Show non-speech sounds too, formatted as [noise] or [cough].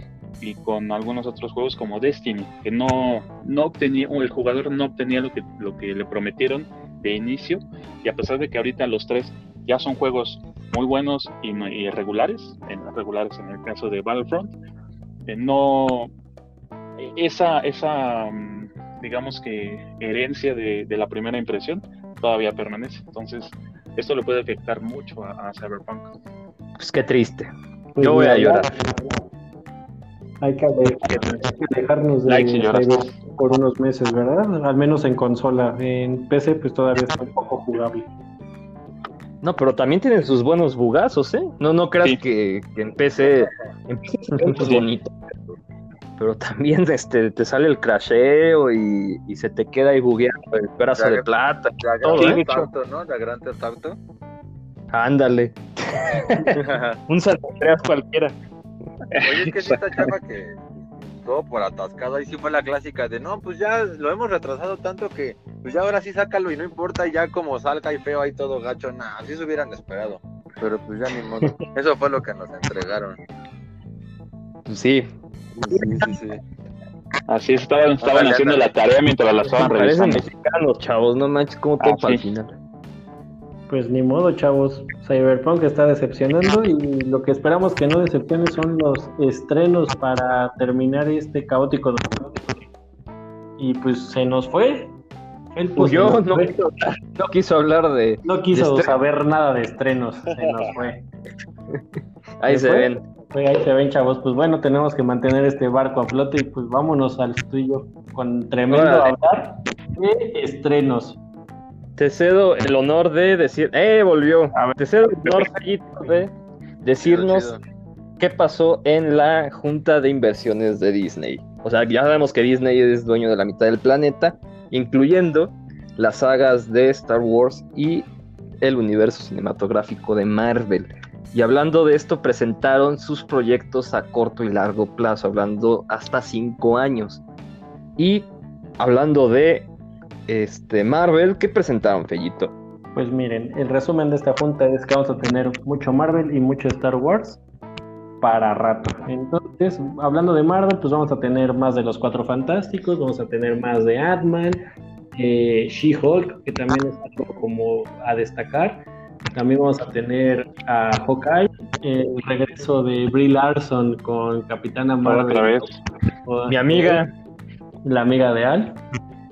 y con algunos otros juegos como Destiny, que no, no obtenía, el jugador no obtenía lo que, lo que le prometieron de inicio, y a pesar de que ahorita los tres ya son juegos muy buenos y, regulares, en, regulares en el caso de Battlefront, eh, no esa, esa mm, digamos que herencia de, la primera impresión todavía permanece. Entonces, esto le puede afectar mucho a, a Cyberpunk. Pues qué triste. Yo voy a llorar. Hay que, dejarnos de por unos meses, ¿verdad? Al menos en consola. En PC, pues todavía está un poco jugable. No, pero también tienen sus buenos bugazos, ¿eh? No, no creas que, en PC, en PC es bonito. Pero también este, te sale el crasheo y, y se te queda ahí bugueando el brazo de plata. La todo, ¿eh? ¿no? La gran auto. Ándale. [laughs] un San cualquiera. Oye, es que si esta chava que todo por atascado, ahí sí fue la clásica de no, pues ya lo hemos retrasado tanto que pues ya ahora sí sácalo y no importa, ya como salga y feo ahí todo gacho, nada, así se hubieran esperado. Pero pues ya ni modo. [laughs] Eso fue lo que nos entregaron. Pues sí. Sí, sí, sí. Así estaban, estaban haciendo la tarea mientras la estaban revisando. Parecen mexicanos, chavos, no manches, como todo ah, al final. Pues ni modo, chavos. Cyberpunk está decepcionando y lo que esperamos que no decepcione son los estrenos para terminar este caótico. Y pues se nos fue. Él pues yo no, quiso hablar de. No quiso saber nada de estrenos. Se nos fue. [laughs] Ahí se ven. ahí se ven, chavos. Pues bueno, tenemos que mantener este barco a flote y pues vámonos al estudio con tremendo hablar de estrenos te cedo el honor de decir, ¡eh! Volvió. Te cedo el honor de decirnos qué pasó en la junta de inversiones de Disney. O sea, ya sabemos que Disney es dueño de la mitad del planeta, incluyendo las sagas de Star Wars y el universo cinematográfico de Marvel. Y hablando de esto, presentaron sus proyectos a corto y largo plazo, hablando hasta cinco años. Y hablando de este, Marvel, ¿qué presentaron, Fellito? Pues miren, el resumen de esta junta es que vamos a tener mucho Marvel y mucho Star Wars para rato. Entonces, hablando de Marvel, pues vamos a tener más de los Cuatro Fantásticos, vamos a tener más de Ant-Man, eh, She-Hulk, que también es algo como a destacar. También vamos a tener a Hawkeye, el regreso de Brie Larson con Capitana Marvel. Mi amiga. La amiga de Al.